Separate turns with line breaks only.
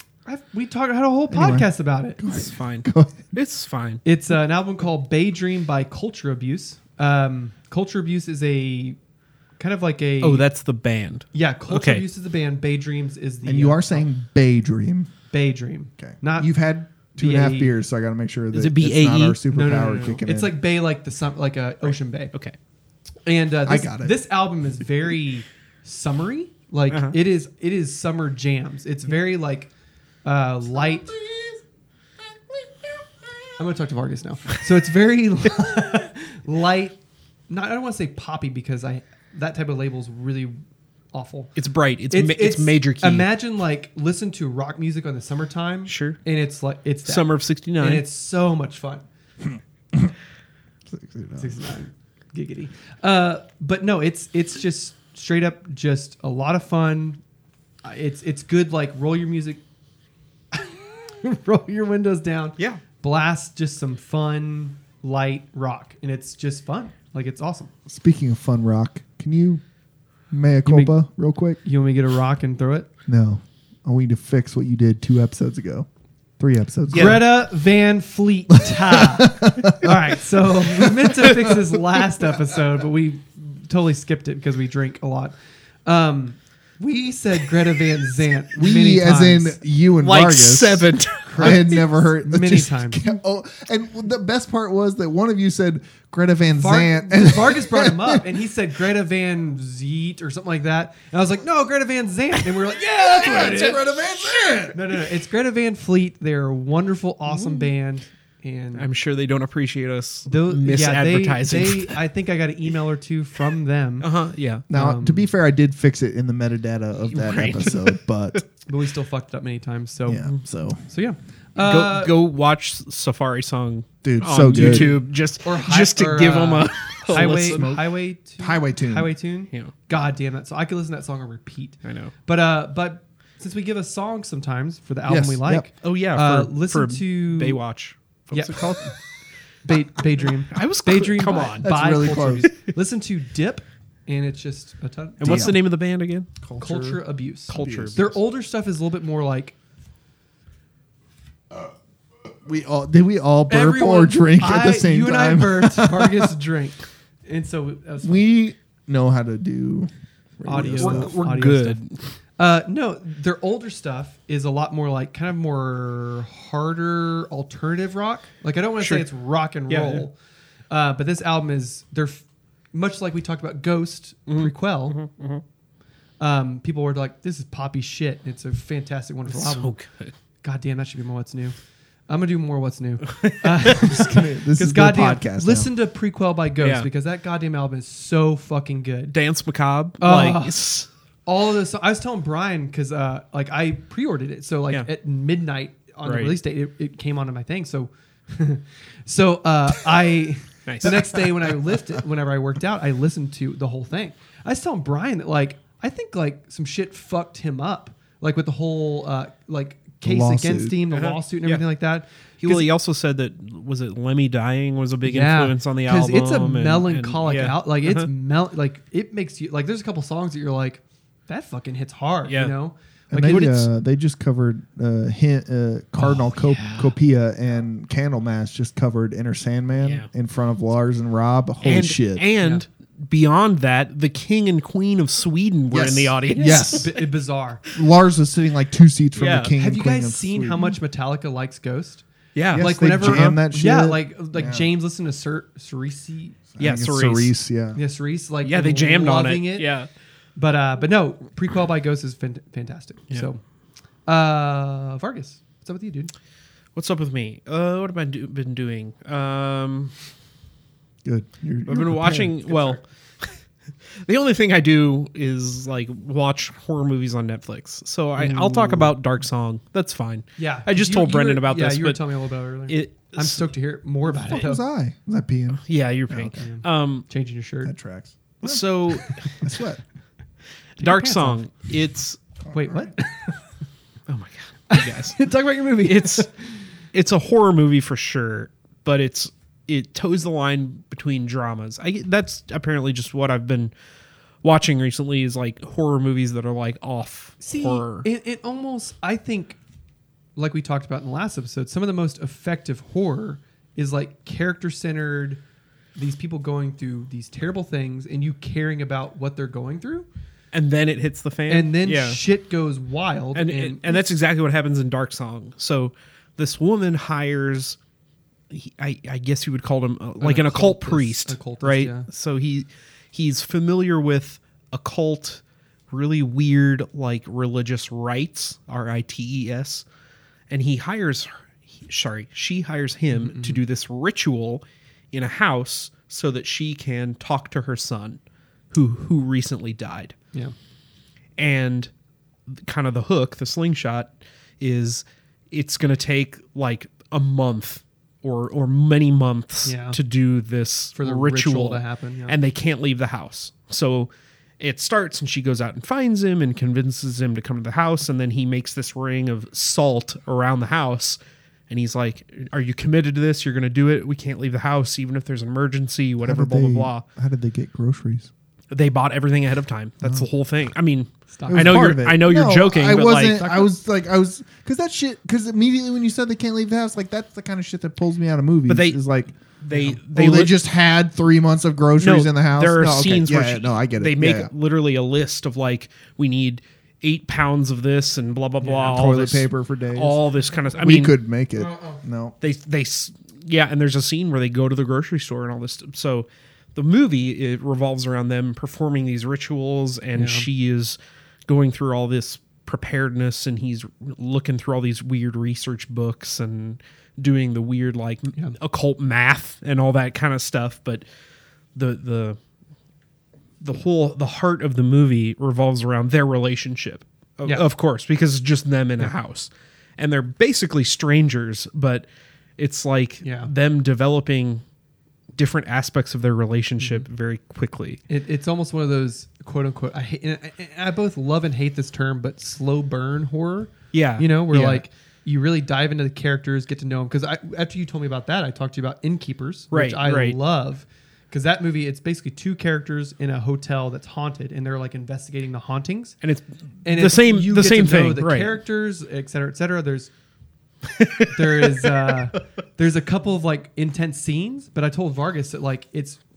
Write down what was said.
I've, we talked had a whole
Anyway.
podcast about it.
It's fine.
ahead.
It's fine.
It's uh, an album called Bay Dream by Culture Abuse. Um, Culture Abuse is a kind of like a
Oh, that's the band.
yeah. Culture
okay.
Abuse is the band. Bay Dreams is the
And you
uh,
are saying Bay Dream.
Bay Dream.
Okay.
not
you've had two and a half
BAE.
beers, so I got to make sure that
Is it
it's not
BAE?
our
no, no,
superpower
no, no, no.
kicking
It's
in.
like Bay, like the sun, like a ocean bay.
Okay.
And uh, this,
I got it.
This album is very summery. Like
Uh-huh.
it is, it is summer jams. It's very like uh, light. I'm gonna talk to Vargas now. So it's very light. Not I don't want to say poppy because I that type of label is really awful.
It's bright. It's it's, ma- it's, major key.
Imagine like listen to rock music on the summertime.
Sure.
And it's like it's that.
Summer of '69.
and it's so much fun.
You know.
69 giggity uh but no it's it's just straight up just a lot of fun Uh, it's it's good like roll your music roll your windows down
Yeah.
blast just some fun light rock and it's just fun like it's awesome
Speaking of fun rock, can you mea
make-
culpa real quick?
you want me to get a rock and throw it
No, I want you to fix what you did two episodes ago, three episodes.
Yeah.
ago.
Greta Van Fleet. all right, so we meant to fix this last episode, but we totally skipped it because we drink a lot. Um, we said Greta Van Zant.
We,
many
as
times.
in you and
like
Vargas,
seven.
I had never heard
Many
just-
times.
Oh, and the best part was that one of you said Greta Van
Var-
Zant,
Vargas brought him up, and he said Greta Van Zeet or something like that. And I was like, "No, Greta Van Zant," and we were like, "Yeah, that's what it
It's
is."
Greta Van Zant.
No, no, no, it's Greta Van Fleet. They're a wonderful, awesome band, and
I'm sure they don't appreciate us
Those, yeah, they,
misadvertising.
they, I think I got an email or two from them,
uh huh. Yeah.
Now, to
Um,
be fair, I did fix it in the metadata of that
Right.
episode, but
but we still fucked it up many times. So,
yeah, so
so yeah, uh,
go go watch Safari Song,
Dude,
on
so good.
YouTube just
Or hi-
just to
or,
give
uh,
them a, a
highway,
listen.
highway, tune,
Highway Tune.
highway tune.
Yeah.
God damn that! So I could listen to that song on repeat.
I know.
But uh, but since we give a song sometimes for the album
Yes,
we
yep.
like,
Oh yeah,
uh,
for,
listen
for
to
Baywatch. What's
Yeah.
it called?
Bay, Baydream.
I was cl-
Baydream.
come
by-
on.
That's
by
really
Culture
close.
Abuse. listen to Dip, and it's just a ton.
And what's
Damn.
the name of the band again?
culture, abuse.
Culture.
Their older stuff is a little bit more like
we all did we all burp or
everyone-
drink at
I-
the same
you
time.
and I burped. Vargas drank, and so that was
we know how to do radio
Audio.
stuff.
We're,
stuff,
we're
audio
good.
Uh, no, their older stuff is a lot more like kind of more harder alternative rock. Like I don't want to
Sure.
say it's rock and
Yeah,
roll, Uh, but this album is they're f- much like we talked about Ghost prequel. Um, people were like, "This is poppy shit." It's a fantastic, wonderful album.
So good.
God damn, that should be more what's new. I'm gonna do more what's new.
This
Because
is God
goddamn,
podcast. now.
listen to prequel by Ghost
Yeah.
because that goddamn album is so fucking good.
Dance Macabre.
Oh.
like, s-
All of this, I was telling Brian because uh, like I pre-ordered it, so like
Yeah.
at midnight on the
Right.
release date, it, it came onto my thing. So, so uh, I
Nice.
the next day when I lifted, whenever I worked out, I listened to the whole thing. I was telling Brian that like I think like some shit fucked him up, like with the whole uh, like case
lawsuit.
against him, the
Uh-huh.
lawsuit and
Yeah.
everything like that.
he, well, he also said that was it Lemmy dying was a big influence on the
'cause
album.
It's a
and- and-
melancholic
yeah. Uh-huh.
out like it's mel like it makes you like there's a couple songs that you're like, that fucking hits hard,
Yeah.
you know?
And
Like
they,
it-
uh, they just covered uh, hint, uh, Cardinal
Oh,
Cop- Copia and Candlemass just covered Inner Sandman
Yeah.
in front of Lars and Rob. Holy
and,
shit!
And beyond that, the king and queen of Sweden were in
Yes.
the audience.
Yes.
b- bizarre.
Lars was sitting like two seats from
Yeah.
the king.
Have
and
you
queen
guys
of
seen
Sweden.
how much Metallica likes Ghost?
Yeah.
Yes,
like
they
whenever
jam that
yeah,
shit.
like like
Yeah.
James listened to Sir
I
Cerisi,
yeah,
think it's
Cerise.
Cerise, yeah.
yes Cerise, like
Yeah, they jammed on it.
loving
Yeah.
but uh, but no, prequel by Ghost is fan- fantastic.
Yeah.
So, uh, Vargas, what's up with you, dude?
What's up with me? Uh, what have I do- been doing? Um,
Good. You're, you're
I've been
prepared.
watching. Well, the only thing I do is like watch horror movies on Netflix. So I, I'll talk about Dark Song. That's fine.
Yeah,
I just
you-
told
you
Brendan
were-
about
yeah,
this.
you were
but
telling me a little bit earlier.
it,
I'm Oh, stoked to hear more about it.
What was
though.
I? Was I peeing?
yeah, you're paying. Um,
Changing your shirt.
That tracks.
so
I sweat.
Dark
pants off.
Song. It's
Wait, what?
oh my god, you guys.
Talk about your movie.
it's it's a horror movie for sure, but it's it toes the line between dramas. I that's apparently just what I've been watching recently is like horror movies that are like off
See,
horror.
it, it almost. I think, like we talked about in the last episode, some of the most effective horror is like character centered. These people going through these terrible things, and you caring about what they're going through,
and then it hits the fan.
and then
yeah.
shit goes wild.
and, and and that's exactly what happens in Dark Song. So this woman hires, he- I I guess you would call him uh, like an, occult
occultist-
priest,
occultist,
right?
yeah.
So he he's familiar with occult, really weird like religious rites, R I T E S, and he hires, her- he, sorry, she hires him
Mm-hmm,
to do this ritual in a house so that she can talk to her son, who who recently died
yeah.
and th- kind of the hook, the slingshot, is it's going to take like a month or or many months
Yeah.
to do this
For the ritual to happen, yeah.
and they can't leave the house. So it starts, and she goes out and finds him and convinces him to come to the house, and then he makes this ring of salt around the house. And he's like, "Are you committed to this? You're going to do it. We can't leave the house, even if there's an emergency.
How
Whatever,
did,
blah
they,
blah blah."
how did they get groceries?
They bought everything ahead of time. That's the whole thing. I mean,
Stop. It
I
was
know
part
you're.
of Oh. it.
I know you're
No,
joking.
I
but
wasn't.
Like,
I was like, I was because that shit. Because immediately when you said they can't leave the house, like that's the kind of shit that pulls me out of movies.
But they-
is like they,
they they,
oh, they
lit-
just had three months of groceries
no,
in the house.
There are
No, okay.
scenes
yeah,
where
yeah,
she-
no, I get it.
They make
Yeah, yeah.
literally a list of like we need eight pounds of this and blah blah blah. all
toilet
this-
paper for days.
All this kind of. I
we
mean,
could make it. No,
they they s- yeah and there's a scene where they go to the grocery store and all this stuff so the movie it revolves around them performing these rituals and she is going through all this preparedness and he's looking through all these weird research books and doing the weird like occult math and all that kind of stuff but the the the whole the heart of the movie revolves around their relationship of,
Yeah.
of course because it's just them in a house and they're basically strangers but it's like
Yeah.
them developing different aspects of their relationship
Mm-hmm.
very quickly
It, it's almost one of those quote unquote. I, hate, and I, and I both love and hate this term, but slow burn horror.
Yeah.
you know, where
Yeah.
like you really dive into the characters, get to know them. Because after you told me about that, I talked to you about Innkeepers, which
Right,
I
right.
love. Because that movie, it's basically two characters in a hotel that's haunted, and they're like investigating the hauntings.
and it's
And
the
it's-
same
you
the
get
same
to know
thing
the
right
characters, et cetera, et cetera. There's there is uh, there's a couple of like intense scenes, but I told Vargas that like it's